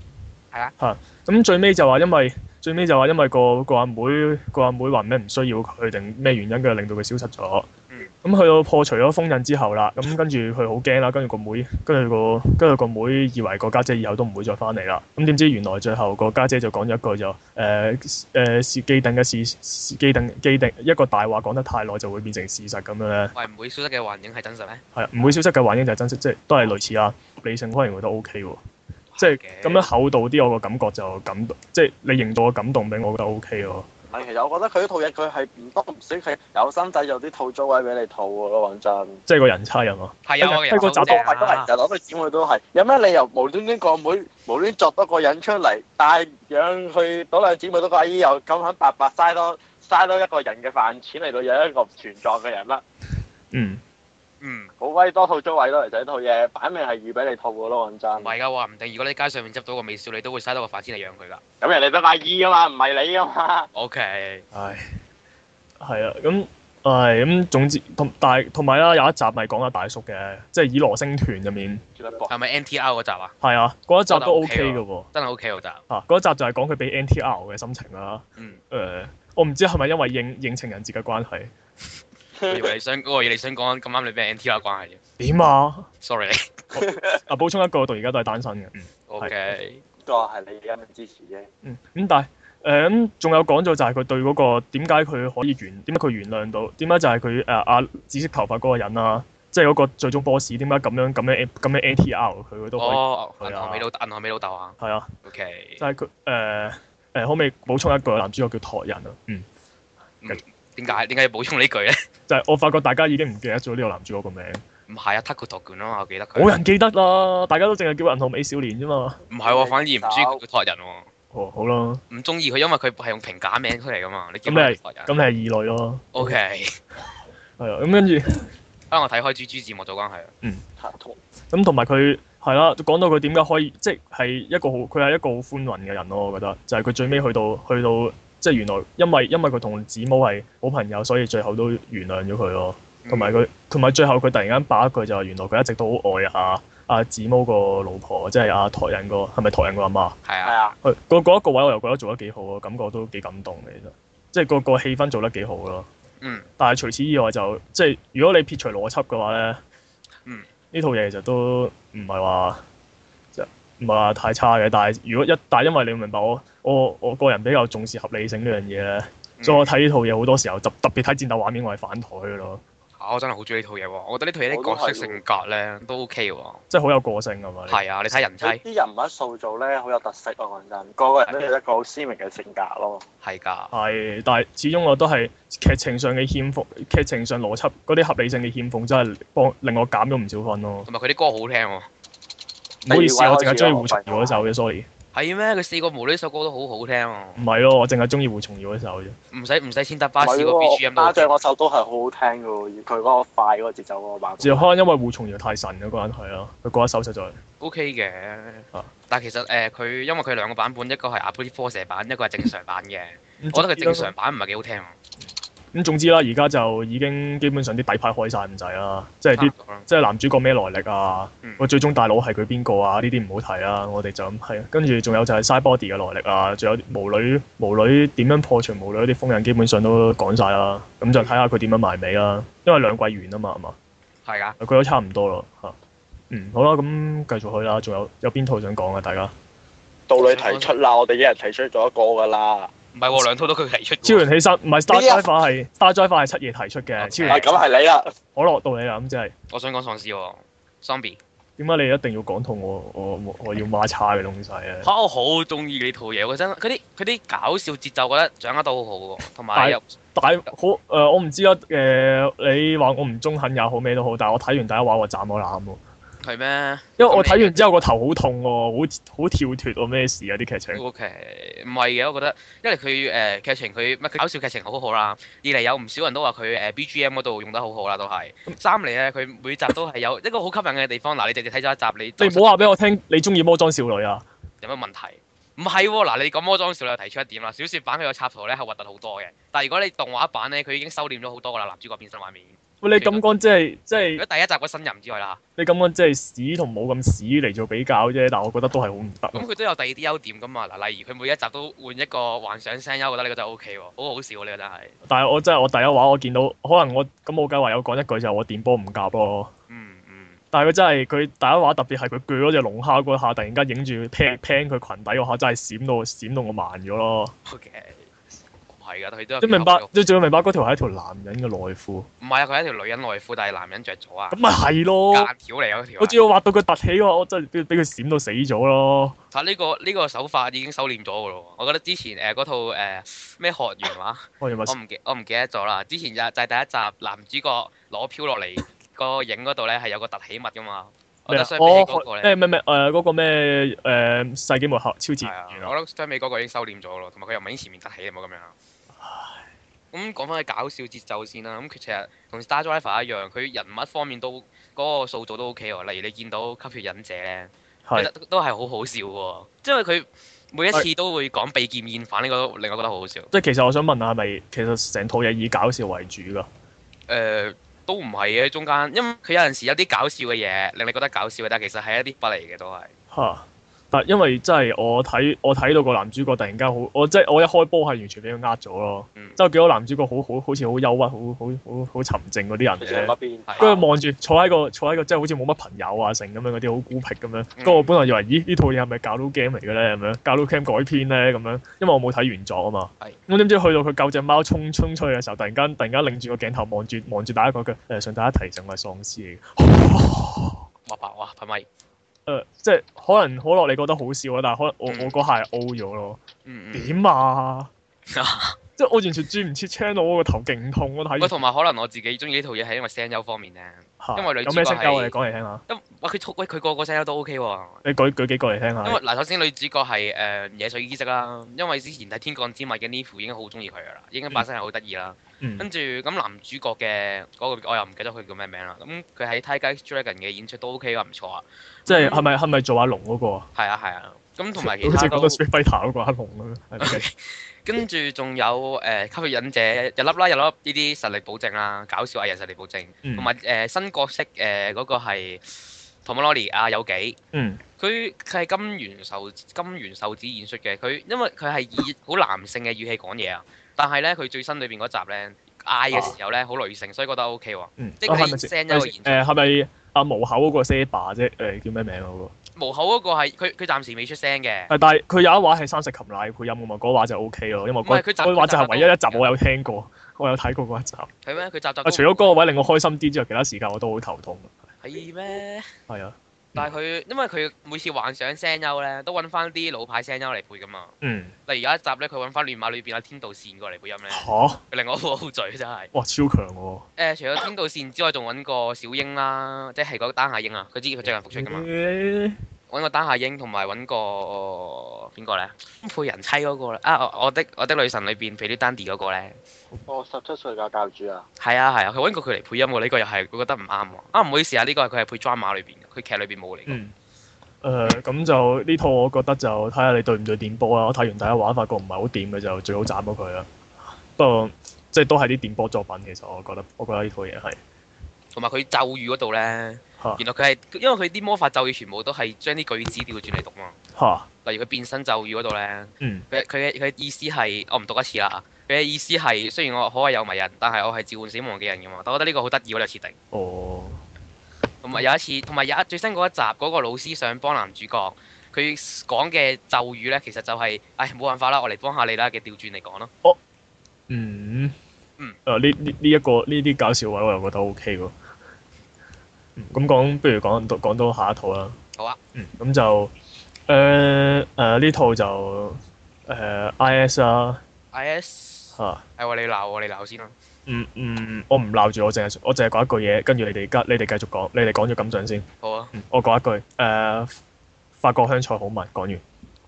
係啊。嚇！咁最尾就話因為最尾就話因為個個阿妹個阿妹話咩唔需要佢定咩原因嘅令到佢消失咗。嗯咁去到破除咗封印之後啦，咁跟住佢好驚啦，跟住個妹，跟住個跟住個妹以為個家姐以後都唔會再翻嚟啦。咁點知原來最後個家姐就講咗一句就誒誒是既定嘅事，是既定既定一個大話講得太耐就會變成事實咁樣咧，喂，唔會消失嘅幻影係真實咩？係啊唔會消失嘅幻影就係真實，即係都係類似啊。理性可能覺得 O K 喎，即係嘅咁樣厚道啲，我個感覺就感動，即係你營造個感動俾我覺得 O K 喎。係其實我覺得佢呢套嘢佢係唔多唔少佢有心製造啲套租位俾你套嘅咯，講真。即係個人差人啊，係啊，我係個人手集多都正係都係，啊其，實攞對姊妹都係。有咩理由無端端個妹無端作多個人出嚟，帶養佢嗰兩姊妹都個阿姨又咁肯白白嘥多嘥多一個人嘅飯錢嚟到有一個唔存在嘅人啦。嗯，嗯，好威多套租位咯，其實呢套嘢擺明係預俾你套嘅咯，講真。唔係㗎，話唔定如果你喺街上面執到個美少女，都會嘥多個飯錢嚟養佢㗎。咁人哋得阿姨啊嘛，唔係你啊嘛。 O K，唉，係啊，咁唉咁總之同但係同埋啦，有一集咪講阿大叔嘅，即係以羅星團入面絕對搏係咪 N T R 嗰集啊？係啊，嗰一集都我覺 OK 得 OK 嘅喎。真係 O K 嗰集。啊，嗰一集就係講佢俾 NTR 嘅心情啦。 嗯，誒、我唔知係咪因為應應情人節嘅關係。我以為你想嗰個嘢你想講咁啱你俾 N T R 關係嘅點啊？ ，sorry。啊，補充一個，我到而家都係單身嘅。嗯 O K，個係你嘅支持啫。嗯，咁但係誒咁仲有講咗就係佢對嗰、個點解佢可以原點解佢原諒到點解就係佢誒阿紫色頭髮嗰個人啊，即係嗰個最終 boss 點解咁樣咁樣咁樣 NTR 佢佢都可以哦，銀行美老銀行美老豆啊。係啊， O K，就係佢誒誒可唔可以補充一句男主角叫托人啊？嗯，點解點解要補充呢 句咧？就係、我發覺大家已經唔記得咗呢個男主角個名，唔係啊，Taco 托卷啊嘛，我記得佢。冇人記得啦，大家都淨係叫銀河美少年啫嘛。唔係喎，反而唔中意佢托人喎。哦，好啦，唔中意佢，因為佢係用平假名出嚟噶嘛。你叫咁你佢係托人咁你係異類咯， ？O K，係啊，咁跟住。可啊能我睇開豬豬字幕組關係啊。同咁同埋佢係啦，講到佢點解可以，即係一個好，佢係一個好寬宏嘅人咯。我覺得就係、佢最尾去到去到，即係原來因為因為佢同子母係好朋友，所以最後都原諒咗佢咯。同嗯埋佢同埋最後佢突然間把一句就係原來佢一直都好愛阿阿子母個老婆，即係阿托人個係咪托人個阿媽？係係啊，啊，佢嗰嗰一個位我又覺得做得幾好啊，感覺都幾感動嘅，其實即係個個氣氛做得幾好咯。嗯，但係除此以外就即係如果你撇除邏輯嘅話咧，嗯呢套嘢其實都唔係話即係唔係話太差嘅。但係如果一但係因為你明白我我我個人比較重視合理性呢樣嘢咧，嗯所以我睇呢套嘢好多時候特特別睇戰鬥畫面，我係反台嘅咯，啊我真係好中意呢套嘢喎。我覺得呢套嘢我都係啲角色喎性格咧都 O K 喎。即係好有個性㗎嘛。係啊，你睇人妻啲人物塑造咧好有特色咯，講真，個個人都有一個好鮮明嘅性格咯。係㗎，係，但係始終我都係劇情上嘅欠奉，劇情上邏輯嗰啲合理性嘅欠奉，真係幫令我減咗唔少分咯。同埋佢啲歌好聽喎。唔好意思，啊我淨係中意第二位開始啦胡松瑤嗰首嘅，sorry。係咩？佢四個無呢首歌都好好聽喎。唔係咯，我淨係中意胡松瑤嗰首啫。唔使唔使千搭唔巴士係個 B G 喎， M 都巴好聽掌嗰首都係好好聽嘅喎，佢嗰個快嗰個節奏嗰個版只本。可能因為胡松瑤太神嘅關係啦，佢嗰一手實在 O K 嘅啊。但係其實誒，佢因為佢兩個版本，一個係 a p r i l 科蛇版，一個係正常版嘅。咁我覺得佢正總之常啦。版唔係幾好聽喎。咁總之啦，而家就已經基本上啲底牌開晒咁滯啦，即係差唔啲多啦即係男主角咩來歷啊，嗯個、最終大佬係佢邊個啊？呢啲唔好提啦，我哋就咁係。跟住仲有就係 Cybody 嘅來歷啊，仲有啲巫女巫女點樣破除巫女啲封印，基本上都講晒啦。咁就睇下佢點樣埋尾啦，因為兩季完啊嘛，係嘛？係啊，佢都差唔多咯嚇。嗯，好啦，咁繼續去啦。仲有有邊套想講啊？大家道理提出啦，我哋一人提出咗一個㗎啦。唔係喎，兩套都佢提出超嘅元喎。起身唔係 Star 呢一 Driver 係 Star Driver 係七夜提出嘅，超啊，元咁係你啦。可樂到你啦，咁即係我想講喪屍喎，zombie。點解你一定要講套我我我我要孖叉嘅東西啊咧？嚇！我好中意呢套嘢，我真係佢啲佢啲搞笑節奏，我覺得掌握得好好喎，同埋又但係好誒、呃我唔知啊誒、你話我唔中肯也好咩都好，但係我睇完第一話我斬我攬喎，係咩因為我睇完之後個頭好痛喎，好好跳脱喎，咩事啊啲劇情？ ？O K，唔係嘅，我覺得，因為佢誒、呃、劇情佢乜佢搞笑劇情好好啦，二嚟有唔少人都話佢誒 B G M 嗰度用得好好啦，都係。三嚟咧，佢每集都係有一個好吸引嘅地方。嗱，你直接睇咗一集，你你唔好話俾我聽你中意魔裝少女啊！有乜問題？唔係喎，嗱，你講魔裝少女又提出一點啦，小説版佢個插圖咧係核突好多嘅，但係如果你動畫版咧，佢已經收斂咗好多噶啦，男主角變身畫面。喂，你咁講即係即如係果第一集個新人之外啦，你咁講即係屎同冇咁屎嚟做比較啫，但係我覺得都係好唔得咁咯。佢都有第二啲優點噶嘛，嗱，例如佢每一集都換一個幻想聲優，我覺得呢個真係 O K 喎，好好笑喎呢個真係，但係我真係我第一話我見到，可能我咁冇計話有講一句就係我電波唔夾咯。嗯嗯，但係佢真係佢第一話特別係佢鋸嗰只龍蝦嗰下，突然間影住 pan pan 佢裙底嗰下，真係閃到閃到我慢咗咯。 O K，唔係㗎，佢都有你明幾白有？你仲要明白嗰條係一條男人嘅內褲，唔係啊，佢係一條女人內褲，但係男人着咗啊咁，咪係咯。間條嚟嗰條我啊。仲要畫到佢凸起喎，我真係俾佢閃到死咗咯。但係呢個呢個手法已經收斂咗㗎咯喎，我覺得之前誒嗰套誒咩學員話。我原來我唔記我唔記得咗啦。之前就就係第一集男主角攞漂落嚟個影嗰度咧，係有個突起物噶嘛。我咩覺得啊相比起嗰個哦，咧，誒咩咩誒嗰個咩誒世紀末後超自係然啊，原我來覺得相比嗰個已經收斂咗咯，同埋佢又唔係已經前面突起啊嘛咁樣。咁講翻佢搞笑節奏先啦，咁佢其實同 Star Driver 一樣，佢人物方面都嗰、個塑造都 OK 喎。例如你見到吸血忍者咧，其係實都係啊好好笑喎，因為佢每一次都會講被劍厭反呢個，令我覺得好好笑。誒、即係其實我想問下，係咪其實成套嘢以搞笑為主㗎？呃都唔係嘅，中間因為佢有陣時有啲搞笑嘅嘢，令你覺得搞笑嘅，但係其實係一啲不嚟嘅都係。嚇！但因為真係我睇我睇到個男主角突然間好，我即係我一開波係完全俾佢呃咗咯。嗯即係我見到男主角好好好似好憂鬱、好好好好沉靜嗰啲你人喺咧嗰，邊，係跟住望住坐喺個坐喺個即係好似冇乜朋友啊成咁樣嗰啲好孤僻咁嗯樣。跟住我本來以為咦呢套嘢係咪教到 game 嚟嘅咧咁樣，教到 game 改編咧咁樣，因為我冇睇原作啊嘛。係我點知去到佢救只貓衝衝出去嘅時候，突然間突然間擰住個鏡頭望住望住大家講句誒，想大家提醒我係喪屍嚟嘅。哇白哇係咪？誒、即係可能可樂你覺得好笑啊，但係可能我嗯我嗰下係 O 咗咯。嗯嗯。點 啊？即係我完全轉唔切 channel，我個頭勁痛我睇嗯喂，完。同埋可能我自己中意呢套嘢係因為聲優方面咧，嚇因為女主有咩角聲優啊？係你講嚟聽下。因哇佢喂佢個個聲優都 OK 喎。你舉舉幾個嚟聽下因。為嗱，首先女主角係誒、呃野水衣識啦，因為之前睇《天降之物》嘅 n i f 已經好中意佢噶啦，已經把聲係好得意啦。嗯跟住咁男主角嘅嗰、個我又唔記得佢叫咩名啦。咁佢喺《Tiger Dragon》嘅演出都 OK 啊，唔錯啊。即係係咪係咪做阿龍嗰個啊？係啊係啊。咁同埋其好他似講到都 Street Fighter 嗰個阿龍 咁樣係咪嘅。跟住仲有誒、呃吸血忍者日粒啦，日粒呢啲實力保證啦，搞笑藝人實力保證，嗯同埋誒新角色誒嗰、個係 Tomolori 啊有幾。嗯佢佢係金元壽金元壽子演出嘅，佢因為佢係以好男性嘅語氣講嘢啊，但係咧佢最新裏邊嗰集咧嗌啊嘅時候咧好女性，所以覺得 O K 喎。嗯。即係佢啊係咪聲先優嘅演出誒係咪阿無口嗰個 s a b e 啫？誒叫咩名啊嗰個？無口嗰個係佢佢暫時未出聲嘅，但係佢有一話係三食琴奶配音啊嘛，嗰話就 O K 咯，因為唔嗰係佢集嗰話就係唯一一集我有聽過，我有睇過嗰一集。係咩？佢集集啊，都除咗嗰個位令我開心啲之外，其他時間我都好頭痛。係咩？係啊，但係佢因為佢每次幻想聲優咧，都揾翻啲老牌聲優嚟配噶嘛。嗯，例如有一集咧，佢揾翻亂馬裏邊阿天道線過嚟配音 咧，嚇，令我好好嘴真係。哇，超強喎！誒、除咗天道線之外，仲揾個小英啦，即係嗰個丹下英啊，佢知佢最近復出噶啊嘛。咦揾個丹下英同埋揾個邊個咧？配人妻嗰個咧啊！我我的我的女神裏邊俾啲丹迪嗰個咧，啊我十七歲㗎教主啊，係啊係啊，佢揾過佢嚟配音喎，呢、個又係佢覺得唔啱喎。啊唔好意思啊，呢、個係佢係配 drama 裏邊嘅，佢劇裏邊冇嚟嘅。嗯。誒咁、就呢套我覺得就睇下你對唔對電波啊啦。我睇完第一話發覺唔係好掂嘅就最好斬咗佢啦。不過即係都係啲電波作品，其實我覺得我覺得呢套嘢係同埋佢咒語嗰度咧，嚇原來佢係因為佢啲魔法咒語全部都係將啲句子調轉嚟讀嘛。嚇例如佢變身咒語嗰度咧，嗯佢佢嘅佢嘅意思係哦我唔讀一次啦。佢嘅意思係雖然我可愛有迷人，但係我係召喚死亡嘅人噶嘛。但我覺得呢個好得意嗰個設定。哦同埋有一次，同埋有一最新嗰一集嗰、個老師想幫男主角，佢講嘅咒語呢，其實就係、唉冇辦法啦，我嚟幫下你啦嘅調轉嚟講咯。嗯嗯誒呢呢呢一個呢啲搞笑位我又覺得 O K 喎。嗯咁講不如講到講到下一套啦。好啊。嗯，咁就誒誒呢套就誒、I S 啦 I S，嚇。係喎，你鬧我，你鬧先啦。唔唔，嗯我唔鬧住，我淨係我淨係講一句嘢，跟住你哋家你哋繼續講，你哋講咗感想先。好啊，嗯，我講一句，誒、法國香菜好味，講完，哦